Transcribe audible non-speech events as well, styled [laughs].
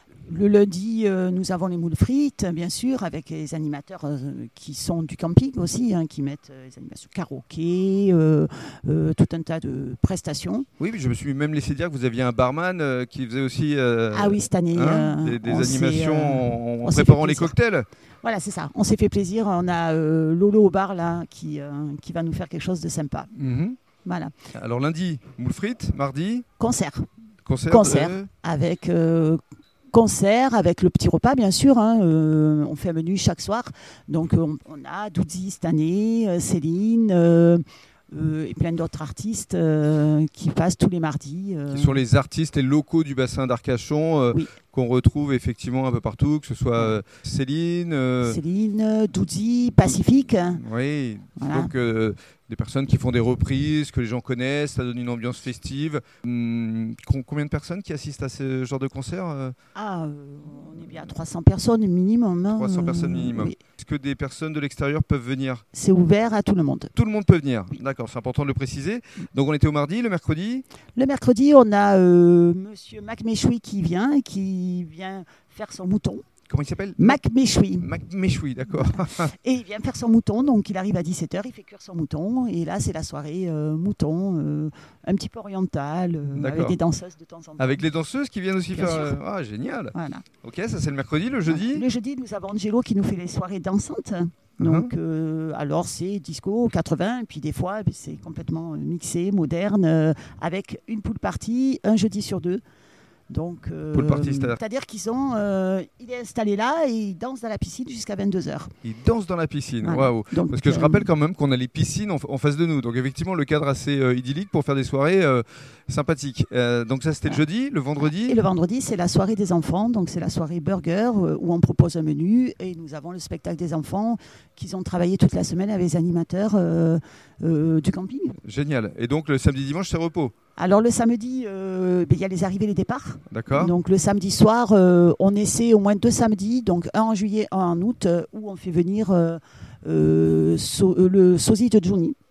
Le lundi, euh, nous avons les moules frites, bien sûr, avec les animateurs euh, qui sont du camping aussi, hein, qui mettent euh, les animations karaoké, euh, euh, tout un tas de prestations. Oui, mais je me suis même laissé dire que vous aviez un barman euh, qui faisait aussi euh, ah oui, cette année, hein, euh, des, des on s'est, animations euh, en- en, on s'est fait préparant les plaisir. cocktails. Voilà, c'est ça. On s'est fait plaisir. On a euh, Lolo au bar là qui, euh, qui va nous faire quelque chose de sympa. Mhm. Voilà. Alors lundi, moules frites, mardi, Concert concert. Concert. de- avec euh, concert, avec le petit repas bien sûr. hein. Euh, on fait un menu chaque soir. Donc euh, on, on a Doudi cette année, euh, Céline euh, euh, et plein d'autres artistes euh, qui passent tous les mardis. euh. qui sont les artistes et locaux du bassin d'Arcachon euh, Oui. qu'on retrouve effectivement un peu partout, que ce soit euh, Céline, euh, Céline, Doudi, Pacifique. hein. oui, Voilà. donc euh, des personnes qui font des reprises que les gens connaissent, ça donne une ambiance festive. Hum, com- combien de personnes qui assistent à ce genre de concert euh Ah, euh, on est bien à 300 personnes minimum. hein. 300 personnes minimum. oui. Est-ce que des personnes de l'extérieur peuvent venir C'est ouvert à tout le monde. Tout le monde peut venir. Oui. D'accord, c'est important de le préciser. Donc on était au mardi, le mercredi. Le mercredi, on a euh, Monsieur Mac Méchoui qui vient, qui vient faire son mouton. Comment il s'appelle Mac Méchoui. Mac Méchoui, [laughs] d'accord. Et il vient faire son mouton, donc il arrive à 17h, il fait cuire son mouton. Et là, c'est la soirée euh, mouton, euh, un petit peu orientale, euh, D'accord. avec des danseuses de temps en temps. Avec les danseuses qui viennent aussi Bien faire. sûr. Ah, euh, Ah, génial. Voilà. Ok, ça c'est le mercredi. Le jeudi Uh-huh. Le jeudi, nous avons Angelo qui nous fait les soirées dansantes. Donc, euh, alors c'est disco 80, et puis des fois, eh bien, c'est complètement euh, mixé, moderne, euh, avec une pool party un jeudi sur deux. Donc, euh, Pool party, c'est-à-dire c'est-à-dire qu'ils ont, euh, il est installé là et il danse dans la piscine jusqu'à 22 h Ils dansent dans la piscine. Voilà. Waouh. Parce euh, que je rappelle quand même qu'on a les piscines en, en face de nous. Donc effectivement, le cadre assez euh, idyllique pour faire des soirées euh, sympathiques. Euh, donc ça, c'était le jeudi, le vendredi. Et le vendredi, c'est la soirée des enfants, donc c'est la soirée burger euh, où on propose un menu et nous avons le spectacle des enfants qu'ils ont travaillé toute la semaine avec les animateurs euh, euh, du camping. Génial. Et donc le samedi, dimanche, c'est repos. Alors le samedi, euh, ben, il y a les arrivées et les départs. D'accord Donc le samedi soir, euh, on essaie au moins deux samedis, donc un en juillet, un en août, euh, où on fait venir euh, euh, so- euh, le sosie de Johnny.